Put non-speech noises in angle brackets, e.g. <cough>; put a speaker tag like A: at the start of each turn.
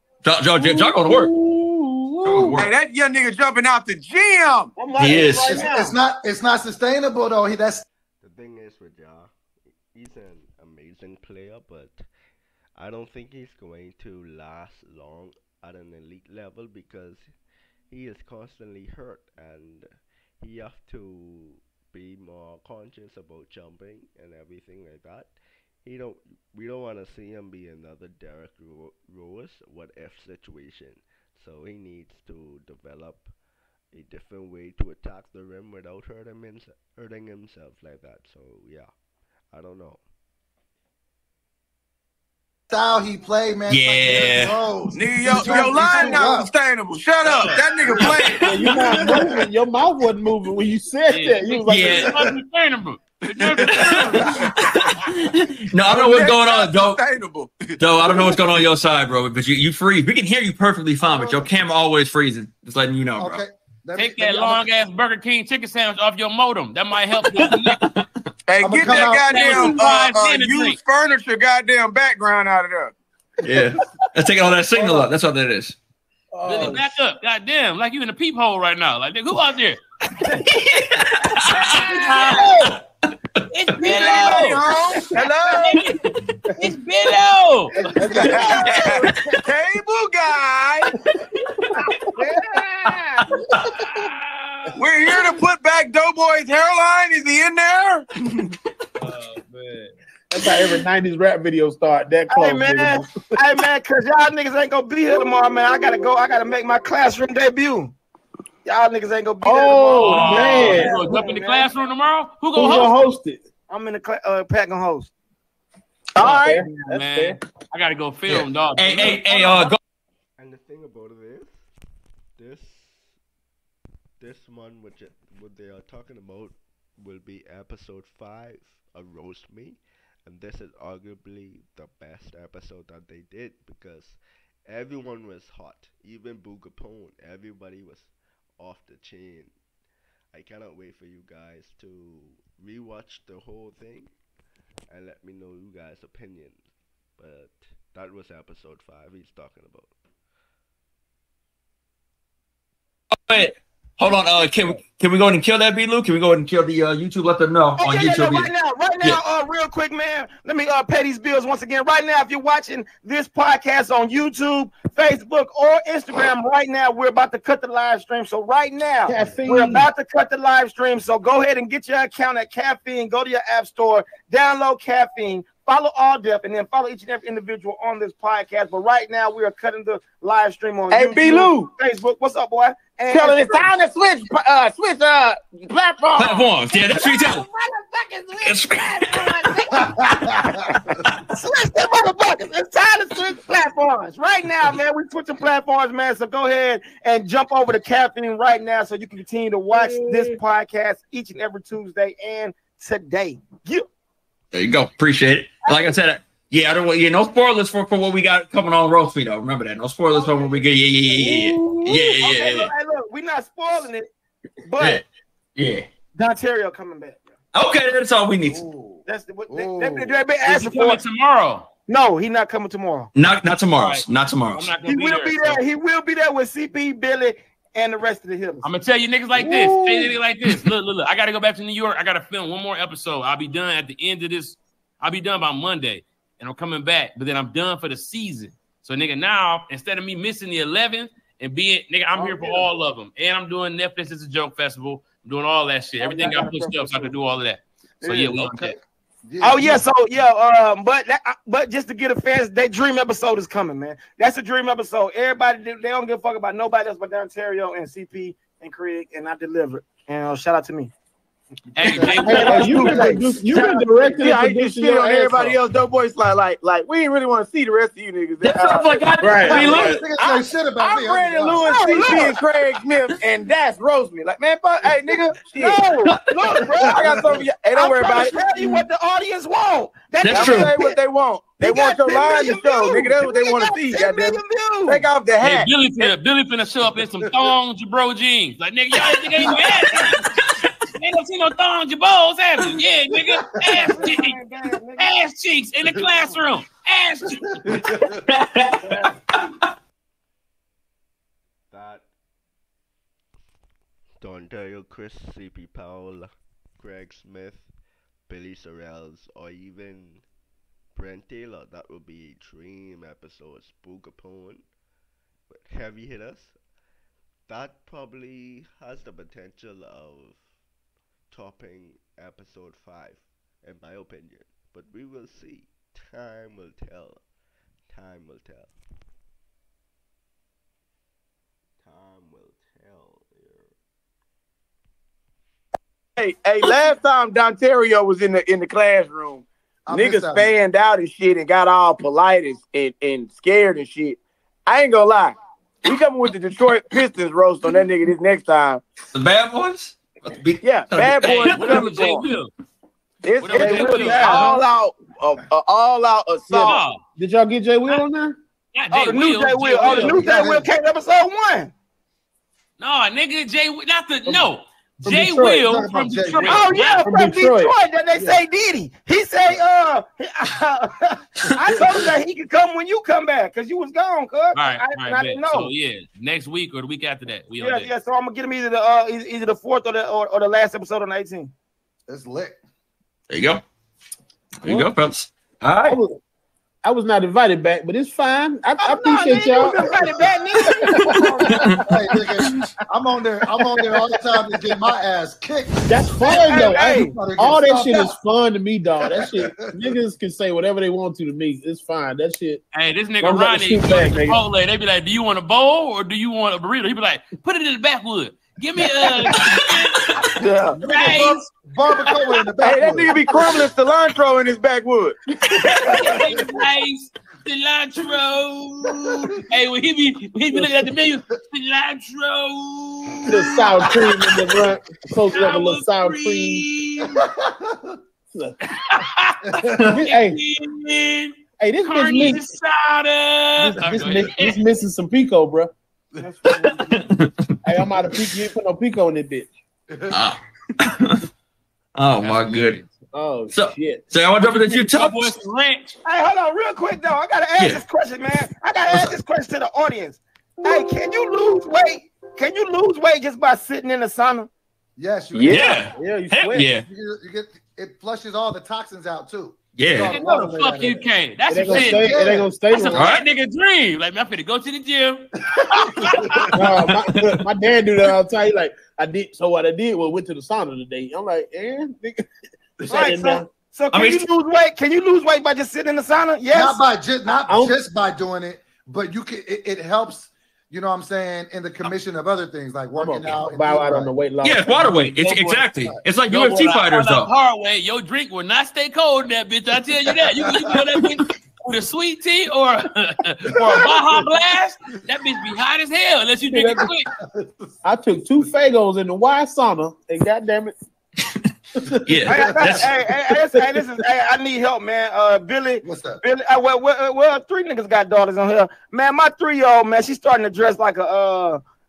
A: Joe, Joe, Joe, Joe, go to work.
B: Ooh,
A: Go to work.
C: Hey, that young nigga jumping out the gym.
D: I'm
A: He is.
D: right
E: It's, it's not it's not sustainable though. He that's
F: The thing is with Ja, he's an amazing player, but I don't think he's going to last long at an elite level because he is constantly hurt and he have to be more conscious about jumping and everything like that. He don't. We don't want to see him be another Derrick Ro- Rose what if situation. So he needs to develop a different way to attack the rim without hurting him, hurting himself like that. So yeah, I don't know.
E: Style he played, man. It's like
A: Yeah.
E: Derrick Rose.
C: Nigga,
E: He's
C: your, your line not
E: rough.
C: sustainable. Shut up. That nigga <laughs>
B: Yeah,
C: playing.
B: you're not moving. Your mouth wasn't moving when you said
G: Yeah.
B: that. You was like,
A: Yeah.
G: It's unsustainable.
A: No, I don't know what's going on, Joe.
C: Sustainable. <laughs>
A: Joe, I don't know what's going on, on your side, bro. But you, you freeze. We can hear you perfectly fine, but your camera always freezing. Just letting you know, bro.
E: Okay. let me-
G: Take that
E: me-
G: long ass Burger King chicken sandwich off your modem. That might help. <laughs> you.
C: Hey,
E: I'ma
C: get
E: come out-
C: that goddamn uh, uh, used
G: drink.
C: furniture goddamn background out of there.
A: Yeah, that's taking all that signal up. That's what that is.
B: Oh,
G: back up. God damn. Like you in a peephole right now. Like, nigga, who out there? <laughs> <laughs> it's Billo.
C: Hello,
G: It's Billo.
C: cable guy. We're here to put back Doughboy's hairline. Is he in there?
B: Oh, That's how every '90s rap video start. That close.
D: Hey man,
B: nigga.
D: hey man, cause y'all niggas ain't gonna be here tomorrow, man. I gotta go. I gotta make my classroom debut. Y'all niggas ain't gonna be there
B: Oh,
D: tomorrow.
B: man.
G: You gonna jump in the classroom tomorrow? Who
B: Who's
G: gonna
B: gonna
G: host?
B: host it?
D: I'm in the cla- uh, Pat gonna host.
B: All
D: right.
B: that's
G: Man,
B: fair.
G: I gotta go film, dog.
A: Hey, hey, hey, uh, go.
F: And the thing about it is, this this one which it, what they are talking about will be episode five of roast me, and this is arguably the best episode that they did because everyone was hot, even Boo Capone. Everybody was off the chain. I cannot wait for you guys to rewatch the whole thing and let me know you guys' opinions. But that was episode five he's talking about.
A: Oh, wait, hold on. Uh, can we can we go ahead and kill that B Lou? Can we go ahead and kill the uh, YouTube? Let them know
D: Oh,
A: on
D: yeah, yeah,
A: YouTube.
D: yeah, right now, right now, uh, real quick, man. Let me uh, pay these bills once again. Right now, if you're watching this podcast on YouTube, Facebook, or Instagram, right now, we're about to cut the live stream. So right now,
B: Caffeine.
D: we're about to cut the live stream. So go ahead and get your account at Caffeine. Go to your app store, download Caffeine. Follow all Def and then follow each and every individual on this podcast. But right now, we are cutting the live stream on
C: Hey,
D: YouTube,
C: B. Lou.
D: Facebook. What's up, boy? And
C: Tell her it's time to switch, uh, switch, uh, platform.
A: Platforms. Yeah, that's what you tell.
D: Switch them motherfuckers. It's time to switch platforms. Right now, man, we're switching platforms, man. So go ahead and jump over to caffeine right now so you can continue to watch this podcast each and every Tuesday and today. Yeah.
A: There you go. Appreciate it. Like I said, yeah, I don't want yeah, no spoilers for, for what we got coming on roast me though. Remember that. No spoilers for what we get. Yeah, yeah, yeah, yeah, yeah, yeah,
D: Okay,
A: yeah,
D: look, hey, look, we're not spoiling it,
A: yeah.
D: but
A: yeah.
D: Dontario coming back.
A: Okay, that's all we need.
E: Ooh.
D: That's what they,
E: Ooh.
D: they, they, they been asking for.
G: tomorrow?
D: No, he's not coming tomorrow.
A: Not not tomorrow.
G: Alright.
A: Not tomorrow.
G: Not
D: He
G: be
D: will
G: there.
D: be
G: so-
D: there. He will be there with CP, Billy, and the rest of the hitters.
G: I'm gonna tell you niggas like this. Tell you niggas like this. Look, look, look. I gotta go back to New York. I gotta film one more episode. I'll be done at the end of this. I'll be done by Monday, and I'm coming back. But then I'm done for the season. So nigga, now instead of me missing the 11th and being nigga, I'm
D: Oh,
G: here for
D: yeah.
G: all of them. And I'm doing Netflix is a joke festival. I'm doing all that shit.
D: Oh,
G: Everything
D: yeah,
G: got pushed up, so I can do all of that. So yeah, we on
E: Okay.
G: that.
D: Oh yeah, so yeah, um, but that, uh, but just to get a fans, that dream episode is coming, man. That's a dream episode. Everybody, they they don't give a fuck about nobody else but Ontario and CP and Craig, and I delivered. And uh, shout out to me.
G: Hey,
B: Hey,
G: hey,
B: hey, you been, produ- you been directing
C: Yeah, I just shit on everybody
B: off.
C: else. Doughboy's like, like, like, we ain't really want to see the rest of you niggas.
A: That sounds like I
B: Right.
A: Hey, look,
E: Niggas say shit about
C: I'm
E: me.
C: Brandon
E: I'm-
C: Lewis,
D: Oh,
C: CP, and Craig Smith, and that's roast me. Like, man, fuck, hey, nigga, <laughs> shit.
D: No, look, bro.
C: I got <laughs> something. Hey, don't
D: I'm
C: worry about
D: to
C: it.
D: Tell you what the audience want. That
A: That's true.
C: gonna tell you what they want. They
D: He
C: want your line to show, nigga. That's what they
D: He
C: want to see.
D: 10
C: Goddamn.
D: views.
C: Take off the
G: hey,
C: hat.
G: Billy finna, Billy finna show up in some thongs, bro jeans. Like nigga, y'all ain't ass. <laughs> Ain't gonna see no thongs, your balls have it. Yeah, nigga, ass <laughs> cheeks, ass cheeks in the classroom, ass cheeks. <laughs>
F: that Dontario, Chris, CP Powell, Greg Smith, Billy Sorrells, or even Brent Taylor, that would be a dream episode. Spook Capone with heavy hitters. That probably has the potential of topping episode 5, in my opinion. But we will see. Time will tell. Time will tell. Time will tell. here.
C: Hey, hey, last time Dontario was in the in the classroom,
E: I
C: niggas fanned out and shit and got all polite and, and, and scared and shit. I ain't gonna lie. We coming with the Detroit Pistons roast on that nigga this next time.
A: the bad boys.
C: Yeah, <laughs> bad
G: Hey,
C: boys
G: what up
C: coming
G: with Jay. Will?
C: It's,
G: What up
C: it's
G: Jay
C: gonna
G: Will?
C: all out, a, a uh, all out assault.
G: No,
B: Did y'all get Jay Will on there?
G: not
D: Oh,
G: Jay
D: the new Jay Will. Oh, the new Jay Will came episode one.
G: No, nigga, Jay, not the no.
B: From
G: Jay
B: Detroit.
G: Will from
E: about Jay
G: Detroit.
D: Oh yeah,
B: From
D: from, Detroit.
B: Detroit.
D: That they say Diddy. He say, uh, <laughs> I told him that he could come when you come back because you was gone, cuz.
G: All right,
D: I,
G: all right,
D: I didn't know.
G: So yeah, next week or the week after that, we
D: yeah, yeah. So I'm gonna get him either the uh either, either the fourth or the or, or the last episode on the 18th.
E: It's lit.
A: There you go. There you go, fellas. All
B: I
A: right.
B: Was, I was not invited back, but it's fine. I, I
D: Oh, no,
B: appreciate
D: you
B: y'all.
D: back, <laughs>
E: hey, nigga, I'm on there. I'm on there all the time to get my ass kicked.
B: That's fun
D: Hey,
B: though.
D: hey,
B: I- all that shit
E: stomped
B: is fun to me, dog. That shit, <laughs> niggas can say whatever they want to to me. It's fine. That shit.
G: Hey, this nigga
B: Don't let
G: Ronnie
B: the shoot back, nigga.
G: They be like, "Do you want a bowl or do you want a burrito?" He be like, "Put it in the backwood. Give me a
C: Yeah.
G: rice,
E: Barbacoa in the back.
C: Hey, that nigga be crumbling <laughs> cilantro in his backwood.
G: rice, cilantro." hey, when he be when he be looking at the menu, cilantro,
B: Little sour cream in the front. Supposed to have a little sour cream.
G: cream, <laughs>
B: hey, hey, this bitch
G: carne
B: mix.
G: asada.
B: This, oh, this, mi- this missing some pico, bro. Hey, I'm out of pico. You ain't put no pico in this bitch.
A: Ah. <laughs> oh my goodness.
B: Oh
A: So-
B: shit.
A: So I want to jump into a few
G: Cowboys ranch.
D: Hey, hold on, real quick though. I gotta ask
A: Yeah.
D: this question, man. I gotta ask this question to the audience. Hey, can you lose weight? Can you lose weight just by sitting in the sauna?
E: Yes, you
C: Yeah.
B: Yeah, you
A: Heck
B: sweat.
A: yeah.
E: You, get, you get it flushes all the toxins out too.
A: Yeah.
G: No, the fuck you can't. That's
B: It ain't
G: a
B: gonna
G: shit.
B: stay. It ain't gonna stay.
G: That's a
B: long.
G: fat nigga dream. Like, man, I'm finna go to the gym. <laughs>
B: No, my, my dad do that all the time. He like, I did. So what I did was went to the sauna today. I'm like, eh, nigga. <laughs>
D: Right, so, so can
A: I mean,
D: you lose weight? Can you lose weight by just sitting in the sauna? Yes.
E: Not by just not just by doing it, but you can. It, it helps. You know what I'm saying in the commission of other things like
B: I'm
E: working
B: gonna
E: out. and
B: bow
E: eating
B: out on the weight loss.
A: Yeah, it's water weight. It's
G: Go for it.
A: exactly. It's like
G: Yo,
A: UFC
G: boy, I
A: fighters
G: found
A: though.
G: Hard way, your drink will not stay cold in that bitch. I tell you that. You, you go that bitch with a sweet tea or, <laughs> or a Baja Blast, that bitch be hot as hell unless you drink it quick.
B: I took two Faygos in the Y sauna, and goddamn it, <laughs>
A: Yeah.
D: Hey,
A: That's,
D: hey, hey, hey, this, hey, this is. Hey, I need help, man. Uh, Billy,
E: What's up?
D: Billy. Uh, well, well, well, three niggas got daughters on here. Man, my three-year-old man, she's starting to dress like a. Uh,